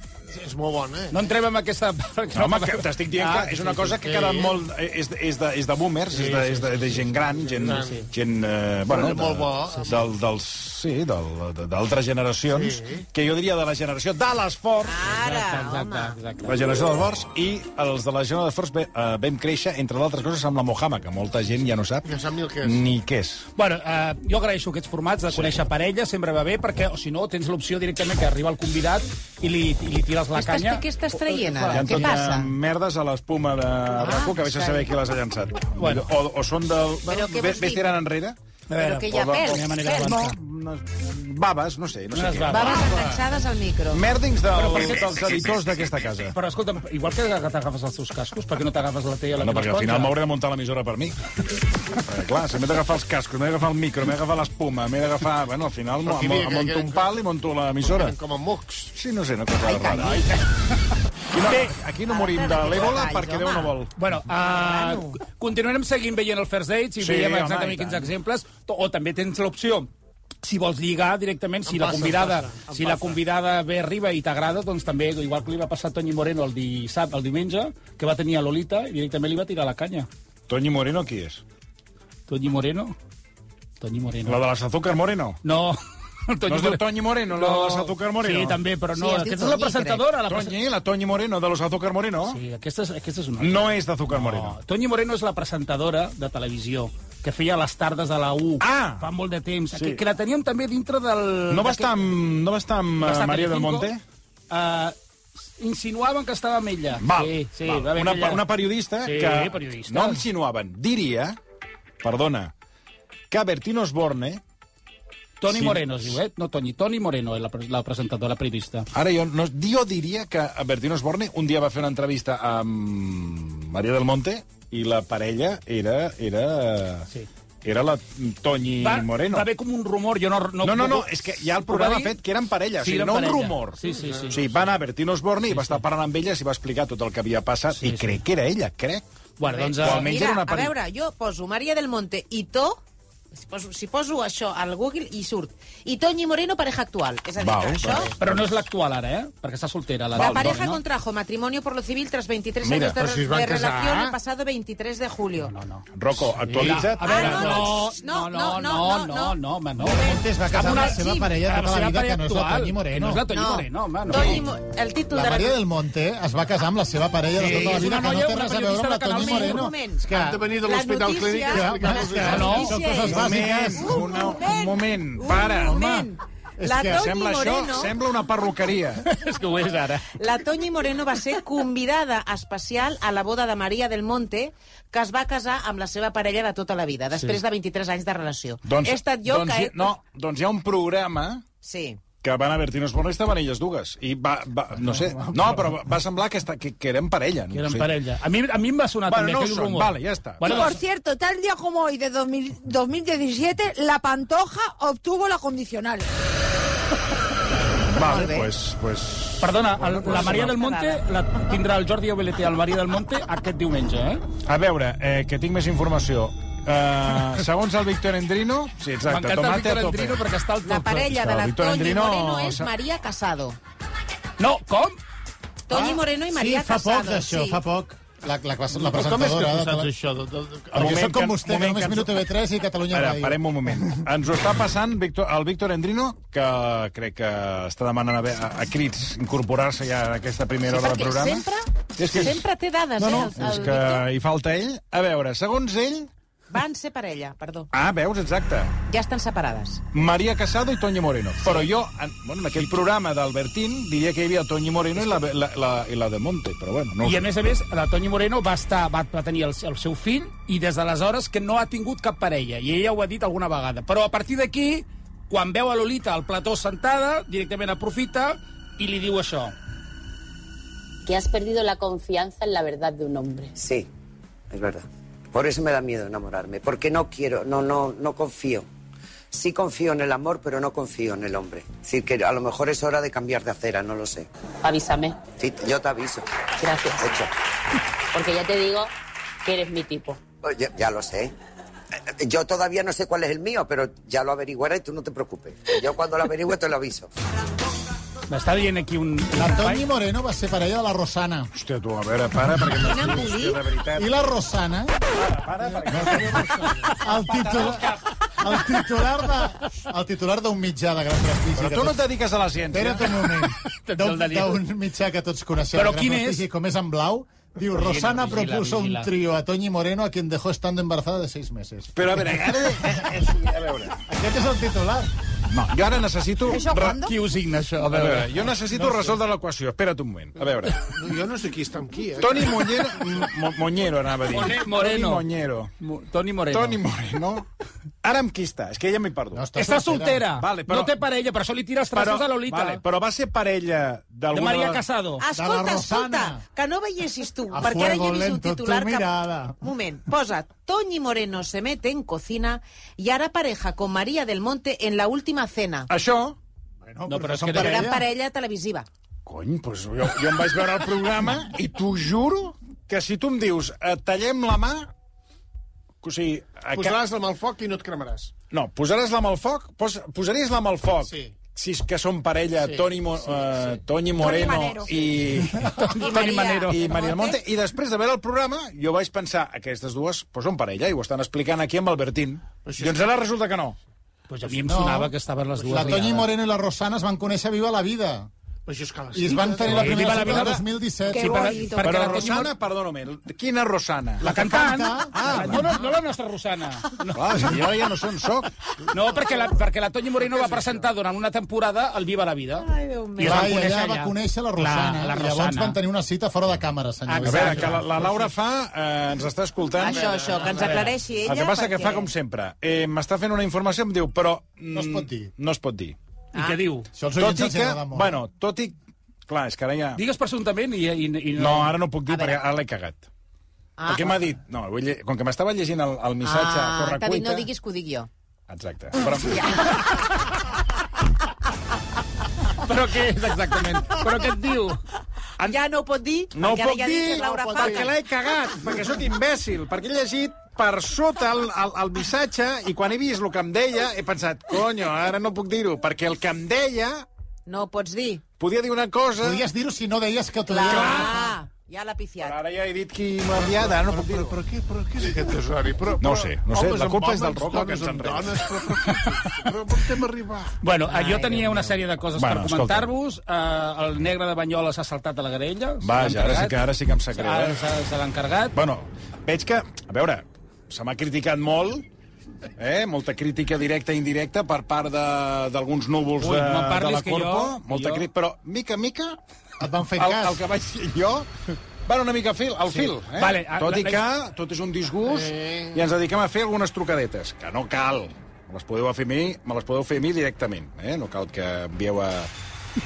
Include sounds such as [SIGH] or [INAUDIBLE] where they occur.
És molt bon, eh? no entrem en aquesta... No, home, que t'estic dient Ah, que és una cosa que queda molt... És, és, de, és de boomers, és de, és de, de gent gran, gent... gent eh, bueno, de, Molt bo. Del, dels, sí, del, de- d'altres generacions, que jo diria de la generació de l'esforç, Ara, home. la generació dels bords, i els de la generació d'esforç ve, eh, vam créixer, entre d'altres coses, amb la Mojama, que molta gent ja no sap, No sap ni el que és. ni què és. Bueno, eh, jo agraeixo aquests formats de conèixer parella, sempre va bé, perquè, o si no, tens l'opció directament que arriba el convidat i li, i li tires la Estàs- canya. Què estàs traient, Hi ara? ha tot Què passa? Ah, merdes a l'espuma de RACU que vés a saber qui les ha llançat. Bueno. O, o són del... Però què Ves ves vols dir? tirant enrere? Però que hi ha Perdó, pèls. d'alguna manera pèls. No, avança. unes baves, no sé, no sé Unes què. baves. Baves enganxades al micro. Merdings del, per què- dels editors d'aquesta casa. Però escolta'm, igual que t'agafes els teus cascos, per què no t'agafes la teva? No, perquè al final m'hauré de muntar l'emissora per mi. Perquè, clar, si m'he d'agafar els cascos, m'he d'agafar el micro, m'he d'agafar l'espuma, m'he d'agafar... Bueno, al final mo- Però qui mo- diria que- monto que- un pal i monto l'emissora. Com a mocs. Sí, no sé, no cosa rara. Aquí no, aquí no morim de l'Ebola perquè Déu no vol. Bueno, uh, continuarem seguint veient el First Dates i Sí, sí, veiem home, exactament i tant. quins exemples, to- o també tens l'opció si vols lligar directament, si la passa, convidada, em passa, em si la passa. convidada ve arriba i t'agrada, doncs també, igual que li va passar a Toni Moreno el dissabte, el diumenge, que va tenir a Lolita i directament li va tirar la canya. Toñi Moreno qui és? Toñi Moreno? Toñi Moreno. La de les Azúcar Moreno? No. [LAUGHS] El No es diu Toñi Moreno, la de les Azúcar Moreno? Sí, també, però no. Sí, Sí, es aquesta és diu la Toñi, presentadora. La presen- Toñi, la Toñi Moreno de los Azúcar Moreno? Sí, aquesta és, aquesta és una altra. No és d'Azúcar Moreno. No, Toñi Moreno és la presentadora de televisió que feia les tardes a la U Ah! fa molt de temps, sí. que, que la teníem també dintre del... No va estar amb, no va estar amb Va estar eh, a Maria del Telecinco. Monte? Eh, insinuaven que estava amb ella. Val, sí, sí, val. va haver una, aquella- una periodista Sí, que periodista. no insinuaven, diria, perdona, que Bertín Osborne, Toni sí. Moreno es diu, eh? No Toni, Toni Moreno, eh, la, pre- la presentadora periodista. ara jo, no, jo diria que Bertín Osborne un dia va fer una entrevista amb Maria del Monte i la parella era... era... Sí. Era la Toñi Va, Moreno. va haver com un rumor, jo no... No, No, no, no, és que ja el programa Ho ha va dir- fet que eren parella, Sí, sí, o sigui, eren no parella. un parella. rumor. Sí, sí, sí. O sigui, va anar a Bertín Osborne i va estar parlant amb ella i va explicar tot el que havia passat Sí, i sí. crec que era ella, crec. Bueno, doncs... O eh, almenys Mira, era una a parella. veure, jo poso Maria del Monte i to... Si poso, si poso això al Google i surt. I Toñi Moreno, pareja actual. És a dir, Val, que això... vale. Però no és l'actual ara, eh? Perquè està soltera. La, La Val, pareja Toni, no? contrajo matrimonio por lo civil tras 23 Mira, años de, pero si de es van a casar. relación el pasado 23 de julio. No, no. Rocco, actualitza't. A veure, Ah, no, no, no, no, no, no, no, no, no, no, no, home, no. Montes va casar amb la seva parella de Amb la tota la seva vida, parella que no és la actual, Toñi que No Moreno. és la Toñi Moreno, home, no. Toñi Mo- el títol La de Maria del Monte es va casar amb la seva parella de Sí, tota la és vida, una que noia, no té una res a veure periodista amb la de Canal Toñi Més. eh, Moreno. Un moment. És que... Han de venir de La l'Hospital notícia- que, Clínic. a explicar-nos és que això. no. Són coses Un bàsiques. moment, una, un moment, para, un home. moment. És La que Toñi Sembla això, Moreno... sembla una perruqueria. És que ho és ara. La Toñi Moreno va ser convidada especial a la boda de Maria del Monte, que es va casar amb la seva parella de tota la vida, després de 23 anys de relació. he estat jo doncs, que... He... hi- No, doncs hi ha un programa Sí. que van a Bertín Osborne i estaven elles dues. I va, va, no sé, no, però va- va semblar que, esta, que, que eren parella. Que eren sí. parella. A mi, a mi em va sonar Bueno, també no aquell ho són, rumor. vale, ya está. Y Bueno, por doncs, cierto, tal día como hoy de 2000 2017, la Pantoja obtuvo la condicional. Vale, pues, pues... perdona, el, la pues, Maria del Monte la tindrà el Jordi Obelete al Maria del Monte aquest diumenge, eh? A veure, eh, que tinc més informació. Uh, segons el Víctor Endrino... Sí, exacte, M'encanta el tomate Víctor a tope. Endrino perquè està al La top. parella de Está, la Víctor Toñi Andrino Moreno és s'ha- María Casado. No, com? Toñi Ah, Moreno i María sí, fa Casado. poc d'això, sí. fa poc. La, la, la, la Però com és presentadora... que tu de saps tele- això? De, de, de... Perquè moment sóc com que- vostè, moment que només que- miro TV3 i Catalunya Ara, Ràdio. parem un moment. Ens ho està passant Víctor, el Víctor Endrino, que crec que està demanant a, ve- a, a crits incorporar-se ja en aquesta primera hora del Perquè programa. sempre, És que- sempre té dades, No, no, eh, el, és el que Víctor. hi falta ell. A veure, segons ell... Van ser parella, perdó. Ah, veus, exacte. Ja estan separades. María Casado i Toñi Moreno. Però jo, en, bueno, en aquell programa d'Albertín, diria que hi havia Toñi Moreno i la, la, la, i la de Monte, però bueno, no ho sé. I a més a més, la Toñi Moreno va, estar, va, va tenir el, el seu fill i des d'aleshores que no ha tingut cap parella. I ella ho ha dit alguna vegada. Però a partir d'aquí, quan veu a Lolita al plató sentada, directament aprofita i li diu això. que has perdido la confianza en la verdad de un hombre. Sí, es verdad. Por eso me da miedo enamorarme, porque no quiero, no, no, no confío. Sí confío en el amor, pero no confío en el hombre. Es decir, que a lo mejor es hora de cambiar de acera, no lo sé. Avísame. Sí, yo te aviso. Gracias. Hecho. Porque ya te digo que eres mi tipo. Pues Ya, ya lo sé. Eh, Yo todavía no sé cuál es el mío, pero ya lo averiguaré, tú no te preocupes. Yo cuando lo averigüe te lo aviso. M'està dient aquí un... La Toñi Moreno va ser parella de la Rosana. Hòstia, tu, a veure, para, perquè... Quin embolic. De veritat. I la Rosana, Para, perquè... el titular... El titular de, el titular d'un mitjà de gran prestigi. Però que tu no tots- et dediques a la ciència. Espera't un moment. Tens el D'un- delirio. D'un mitjà que tots coneixem. Però de gran quin prestigi, és? Com és en blau, diu, Rosana vigila, propuso vigila. un trío a Toñi Moreno a quien dejó estando embarazada de seis meses. Però a veure, ara... eh, eh, A veure... Aquest és el titular. No, jo ara necessito... Això re- quan? Qui ho signa, això? A veure, jo necessito resoldre l'equació. Espera't un moment. A veure. No, jo no sé qui està amb qui, eh? Toni Moñero... Mo Moñero, anava a dir. Mone- Moreno. Toni Moñero. Mo- Toni Moreno. Toni Moreno. Ara amb qui està? És que ja m'he perdut. No, està Està soltera. Vale, però- No té parella, per això li tira els traços a Lolita. Vale, però va ser parella De d'alguna... María de- Casado. De Escolta, la escolta, Rosana. que no veiessis tu, A perquè ara fuego hi he vist un lento, tu titular que... mirada. Moment, posa Toñi Moreno se mete en cocina y hará pareja con María del Monte en la última cena. Això... Bueno, No, però és són que era- Gran parella. parella televisiva. Cony, doncs jo, jo em vaig veure el programa i t'ho juro que si tu em dius eh, tallem la mà... O sigui, a ca- Posaràs la mà al foc i no et cremaràs. No, posaràs la mà al foc? Pos, posaries la mà al foc? Sí. Si és que són parella, sí, Toni, Mo, sí, sí. Toni Moreno Manero. i, I Toni María, Manero. i Maria del Monte. I després de veure el programa, jo vaig pensar, aquestes dues pues, són parella, i ho estan explicant aquí amb Albertín. Doncs ara resulta que no. Pues Doncs a mi em sonava que estaven les dues La Toñi liades. Moreno i la Rosana es van conèixer viva la vida. Però això és que les I es van tenir la Sí, primera viva la cita el vida. 2017. Que Sí, per- bonito. perquè Però la Toñi Rosana, perdona-me, quina Rosana? La cantant? canta. Ah, no, no, no la nostra Rosana. No, Clar, si jo ja no sé on soc. no perquè, la, perquè la Toñi Moreno va presentar durant una temporada el Viva la Vida. Ai, Déu meu. I Va, es van i conèixer allà va conèixer la Rosana. La, la I llavors van Rosana. tenir una cita fora de càmera, senyor. A veure, que la, la Laura fa... Eh, ens està escoltant. Això, això, que ens aclareixi ella. El que passa que perquè- fa com sempre. Eh, M'està fent una informació, em diu, però... No es pot mm, dir. No es pot dir. I Ah. què diu? Això als Tot oients i els que... agrada molt. Bueno, tot i... Clar, és que ara ja... Digues presumptament i... i, i No, ara no puc dir, A veure. perquè ara l'he cagat. Ah. Ah. Perquè m'ha dit... No, vull lle- com que m'estava llegint el, el missatge ah, Ah, t'ha dit, correcuita... no diguis que ho dic jo. Exacte. Però... Però què és exactament? Però què et diu? Ja no ho pot dir, No ho puc perquè ara ja ha dit que dir, és Laura Fabra. perquè l'he cagat, perquè sóc imbècil, perquè he llegit per sota el, el, el missatge i quan he vist el que em deia he pensat, conyo, ara no puc dir-ho, perquè el que em deia No ho pots dir. podia dir una cosa... Podries dir-ho si no deies que t'ho Clar, deia. ja l'ha pifiat. Ara ja he dit qui m'ha enviat, ara no puc dir-ho. Però què, però què és aquest desori? Però, No ho però- sé, no ho sé, homes la amb culpa és del homes, Rocco que dones ens amb enreda. dones, Però, però, però on vam arribar? Bueno, Ai, jo tenia una sèrie de coses Bueno, per comentar-vos. Uh, el negre de Banyola s'ha saltat a la garella. se Vaja, l'ha ara sí encarregat. que- ara sí que em sap greu, Ara eh? Se, se l'ha encarregat. Bueno, veig que, a veure, se m'ha criticat molt, eh? molta crítica directa i indirecta per part de- d'alguns núvols Ui, de, no em de parlis la que Corpo. jo- que molta jo- cri- Però, mica en mica, Et van fer el, cas. el que vaig dir jo van una mica al fil, al fil eh? Vale, a- tot i la- que tot és un disgust i ens dediquem a fer algunes trucadetes, que no cal. Me les podeu fer a mi, me les podeu fer a mi directament, eh? no cal que envieu a